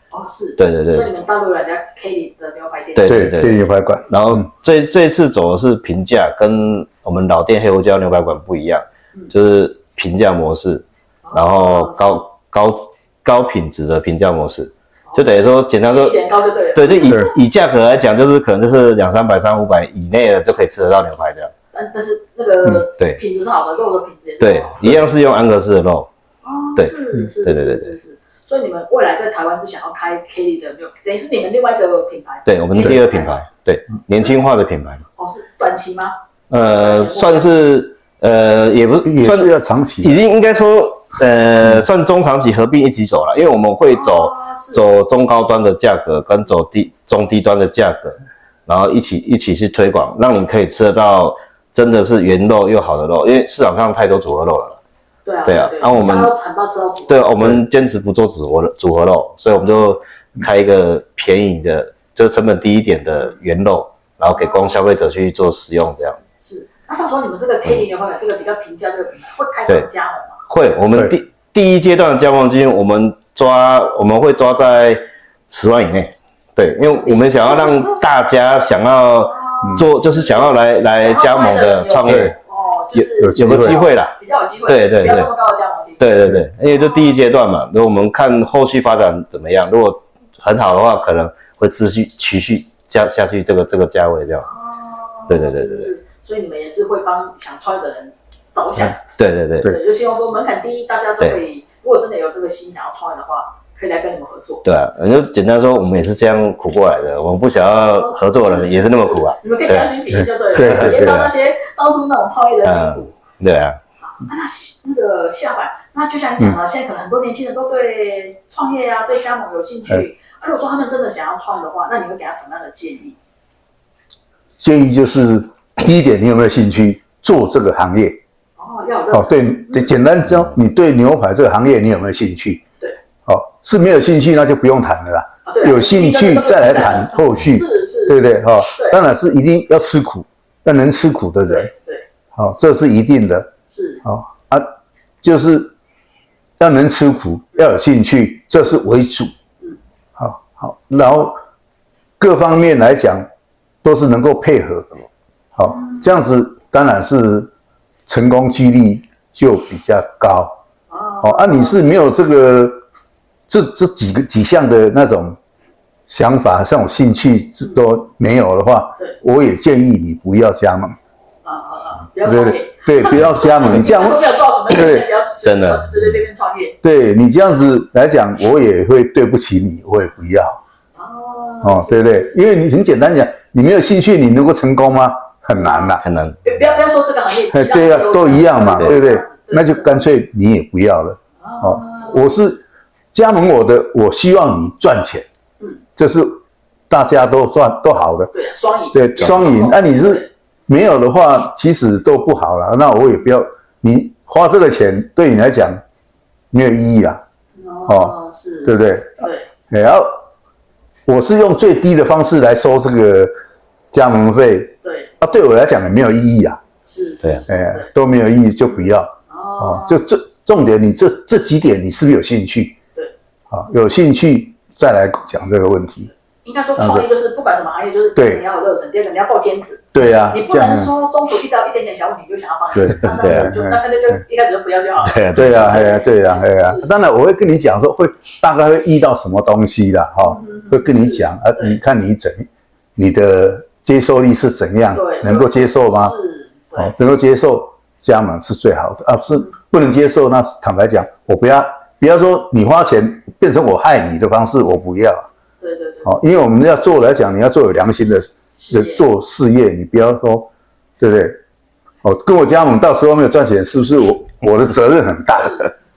哦，是，对对对所以你们大陆人家 Kelly 的牛排店，对对，天牛排馆，然后这这次走的是平价，跟我们老店黑胡椒牛排馆不一样，就是平价模式，哦然后高高高品质的平价模式，哦就等于说简单说七，前高就对了，嗯对，就以对以价格来讲，就是可能就是两三百、三五百以内的就可以吃得到牛排这样。但但是那个嗯对品质是好的，肉的品质也是对好，一样是用安格斯的肉，的，哦，对是嗯是，对对对是是是。所以你们未来在台湾是想要开 Kelly 的牛，等于是你们另外一个品牌，对我们第二品牌，对年轻化的品牌嘛，哦，是短期吗？呃，算是呃也不也算是要长已期，经应该说，呃，算中长期合并一起走了，因为我们会走、哦是走中高端的价格，跟走低中低端的价格，然后一起一起去推广，让你可以吃得到真的是原肉又好的肉，因为市场上太多组合肉了。对啊，对啊对，那我们大家都产到知道对，我们坚持不做组合肉组合肉，所以我们就开一个便宜的，就是成本低一点的原肉，然后给供消费者去做食用，这样是。那到时候你们这个嗯 Kelly 牛排馆这个比较平价这个品牌会开放加盟吗？会，我对们第第一阶段的加盟金，我们抓我们会抓在十万以内，对，因为我们想要让大家想要做，就是想要来来加盟的创业，哦，就是有有有个机会啦，比较有机会，对对不要这么高的加盟金，对对对，因为这第一阶段嘛，那我们看后续发展怎么样，如果很好的话，可能会持续持续加下去这个这个价位这样，哦，对对对是对对是是所以你们也是会帮想创业的人着想，对对嗯对对对，就希望说门槛低，大家都可以，如果真的有这个心想要创业的话，可以来跟你们合作。对啊，就简单说，我们也是这样苦过来的，我们不想要合作的人也是那么苦啊，你们可以将心比心就对了，对对对别当那些当初那种创业的辛苦嗯。，对啊。啊那那个下板，那就像你嗯讲了，现在可能很多年轻人都对创业啊、对加盟有兴嗯趣。啊如果说他们真的想要创业的话，那你会给他什么样的建议？建议就是 第一点，你有没有兴趣做这个行业？哦，要有热哦，忱。对，对简单讲，你对牛排这个行业你有没有兴趣？对，哦，是没有兴趣那就不用谈了啦，啊对啊有兴趣再来谈后续，是是，对不对？哦对，当然是一定要吃苦，要能吃苦的人，对，好、这是一定的。是哦啊，就是要能吃苦，要有兴趣，这是为主嗯。好好，然后各方面来讲都是能够配合，好，嗯这样子当然是成功几率就比较高。哦好，啊，你是没有这个这这几个几项的那种想法、这种兴趣是都没有的话对，我也建议你不要加盟，啊啊啊，不要创对不业对，，对，不要加盟，你这样都 不要做什么，对不要真的直接这边创业。对你这样子来讲，我也会对不起你，我也不要哦哦，对不对？因为你很简单讲，你没有兴趣，你能够成功吗？很难啦、很难。啊不要不要说这个行业，哎，其他对呀、行业都一样嘛，对对不对？那就干脆你也不要了。啊哦，我是加盟我的，我希望你赚钱，嗯，这是大家都赚都好的，对啊哦双赢，对，双赢。那、你对是没有的话，其实都不好了。那我也不要你花这个钱，对你来讲没有意义啊，哦是，对不对？对然后哎我是用最低的方式来收这个加盟费，对啊，对我来讲也没有意义啊，是，对啊是哎对，都没有意义就不要哦哦。就这重点，你这这几点你是不是有兴趣？对，啊，有兴趣再来讲这个问题。应该说创业就是不管什么行业，就是第一个你要有热忱，第二个你要够坚持，对呀、你不这能样啊说中途遇到一点点小问题就想要放弃对，那这样子就对那干脆就一开始就不要就好了。对啊，对呀、哎呀，对呀、哎呀、是当然，我会跟你讲说会大概会遇到什么东西啦，哈、嗯嗯会跟你讲啊，对你看你怎你的接受力是怎样对，能够接受吗？是，哦对，能够接受加盟是最好的啊，是不能接受那坦白讲，我不要不要说你花钱变成我害你的方式，我不要对对对，哦，因为我们要做来讲，你要做有良心的事业做事业，你不要说对不对？哦，跟我加盟到时候没有赚钱，是不是我我的责任很大，